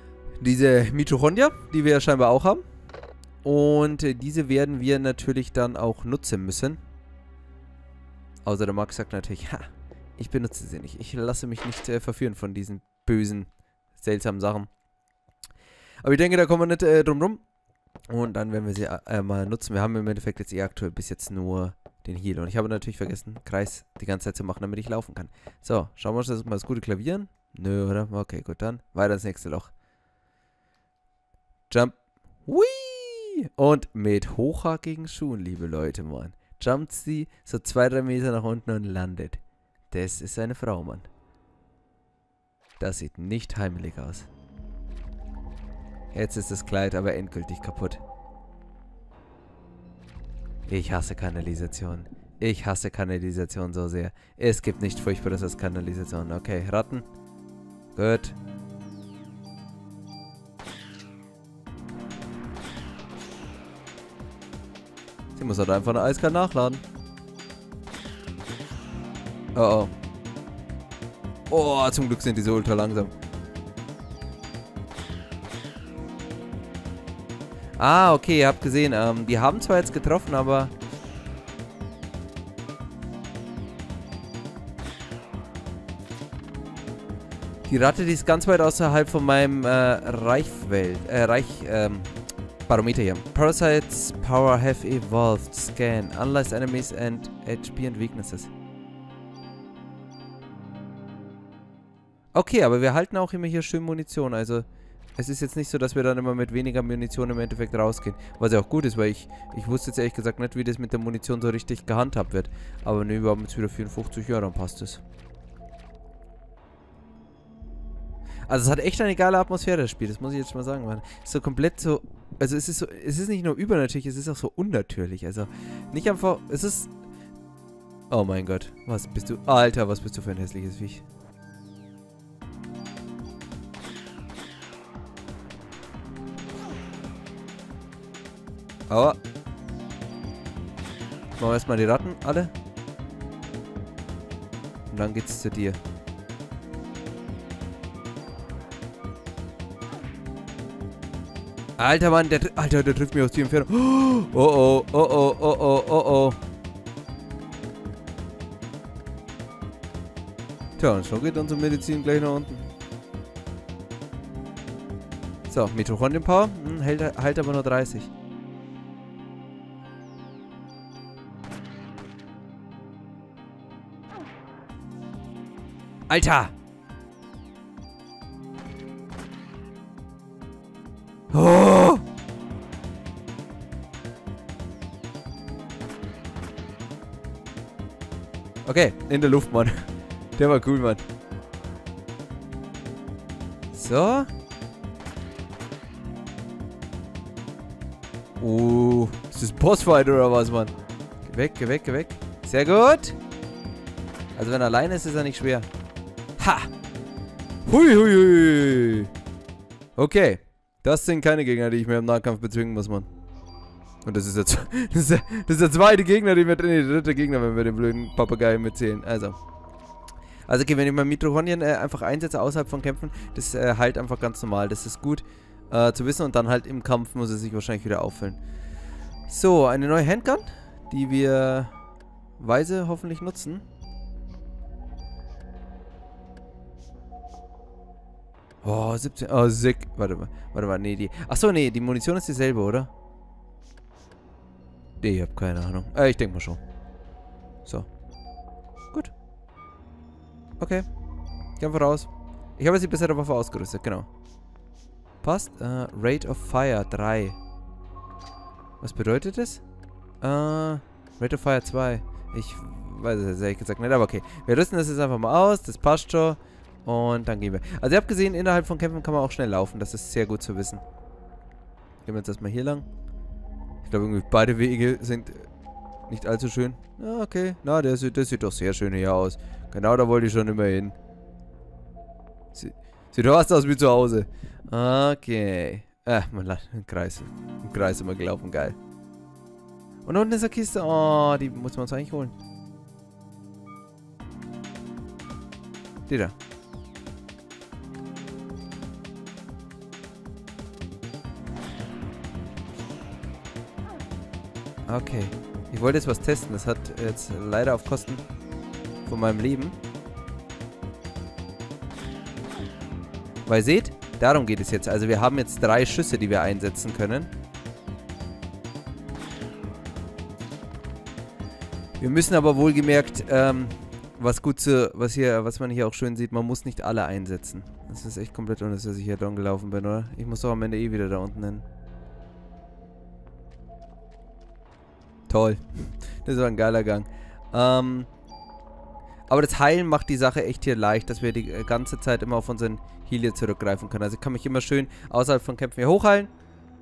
Diese Mitochondria, die wir ja scheinbar auch haben. Und äh, diese werden wir natürlich dann auch nutzen müssen. Außer der Max sagt natürlich, ha, ich benutze sie nicht. Ich lasse mich nicht äh, verführen von diesen bösen, seltsamen Sachen. Aber ich denke, da kommen wir nicht äh, drum rum. Und dann werden wir sie äh, mal nutzen. Wir haben im Endeffekt jetzt eh aktuell bis jetzt nur den Heal. Und ich habe natürlich vergessen, Kreis die ganze Zeit zu machen, damit ich laufen kann. So, schauen wir uns das mal das gute Klavieren. Nö, oder? Okay, gut, dann weiter ins nächste Loch. Jump. Whee! Und mit hochhackigen Schuhen, liebe Leute, Mann. Jumpt sie so zwei, drei Meter nach unten und landet. Das ist eine Frau, Mann. Das sieht nicht heimelig aus. Jetzt ist das Kleid aber endgültig kaputt. Ich hasse Kanalisation. Ich hasse Kanalisation so sehr. Es gibt nichts Furchtbares als Kanalisation. Okay, Ratten. Gut. Sie muss halt einfach eine eiskalt nachladen. Oh oh. Oh, zum Glück sind diese ultra langsam. Ah, okay, ihr habt gesehen, ähm, die haben zwar jetzt getroffen, aber... Die Ratte, die ist ganz weit außerhalb von meinem äh, Reichwelt, äh, Reich, ähm, Barometer hier. Parasites power have evolved. Scan. Analyze enemies and HP and weaknesses. Okay, aber wir halten auch immer hier schön Munition, also... Es ist jetzt nicht so, dass wir dann immer mit weniger Munition im Endeffekt rausgehen. Was ja auch gut ist, weil ich, ich wusste jetzt ehrlich gesagt nicht, wie das mit der Munition so richtig gehandhabt wird. Aber ne, wir haben jetzt wieder 54, ja, dann passt es. Also es hat echt eine geile Atmosphäre, das Spiel, das muss ich jetzt mal sagen, man. Ist so komplett so, also es ist so, es ist nicht nur übernatürlich, es ist auch so unnatürlich, also nicht einfach, es ist, oh mein Gott, was bist du, Alter, was bist du für ein hässliches Viech. Aber. Machen wir erstmal die Ratten, alle. Und dann geht's zu dir. Alter Mann, der, Alter, der trifft mich aus die Entfernung. Oh oh, oh oh, oh oh, oh oh. Tja, und schon geht unsere Medizin gleich nach unten. So, Mitochondrien Power. Hm, hält, halt aber nur 30. Alter! Oh! Okay, in der Luft, Mann. Der war cool, Mann. So. Oh, ist das Bossfight oder was, Mann? Geh weg, geh weg, geh weg. Sehr gut. Also wenn er alleine ist, ist er nicht schwer. Ha! Hui, hui, hui. Okay. Das sind keine Gegner, die ich mir im Nahkampf bezwingen muss, Mann. Und das ist jetzt das ist, der, das ist der zweite Gegner, den wir nee, der dritte Gegner, wenn wir den blöden Papagei mitzählen. Also. Also okay, wenn ich mein Mitochondrien äh, einfach einsetze außerhalb von Kämpfen, das äh, halt einfach ganz normal. Das ist gut äh, zu wissen und dann halt im Kampf muss es sich wahrscheinlich wieder auffüllen. So, eine neue Handgun, die wir weise hoffentlich nutzen. Oh, 17. Oh, sick. Warte mal. Warte mal, nee, die. Achso, nee, die Munition ist dieselbe, oder? Nee, ich hab keine Ahnung. Äh, ich denke mal schon. So. Gut. Okay. Gehen wir raus. Ich habe jetzt die bessere Waffe ausgerüstet, genau. Passt. Uh, Rate of Fire 3. Was bedeutet das? Uh, Rate of Fire 2. Ich weiß es ehrlich gesagt nicht, aber okay. Wir rüsten das jetzt einfach mal aus. Das passt schon. Und dann gehen wir. Also ihr habt gesehen, innerhalb von Kämpfen kann man auch schnell laufen. Das ist sehr gut zu wissen. Gehen wir jetzt erstmal hier lang. Ich glaube, irgendwie beide Wege sind nicht allzu schön. Okay. Na, der sieht, das sieht doch sehr schön hier aus. Genau da wollte ich schon immer hin. Sie, sieht doch aus wie zu Hause. Okay. Ah, man im Kreis. Im Kreis immer gelaufen. Geil. Und unten ist eine Kiste. Oh, die muss man uns eigentlich holen. Die da. Okay. Ich wollte jetzt was testen. Das hat jetzt leider auf Kosten von meinem Leben. Weil seht, darum geht es jetzt. Also wir haben jetzt drei Schüsse, die wir einsetzen können. Wir müssen aber wohlgemerkt, ähm, was gut zu, was hier, was man hier auch schön sieht, man muss nicht alle einsetzen. Das ist echt komplett unnötig, dass ich hier dran gelaufen bin, oder? Ich muss doch am Ende eh wieder da unten hin. Toll. Das war ein geiler Gang. Ähm, aber das Heilen macht die Sache echt hier leicht, dass wir die äh, ganze Zeit immer auf unseren Heal hier zurückgreifen können. Also ich kann mich immer schön außerhalb von Kämpfen hier hochheilen.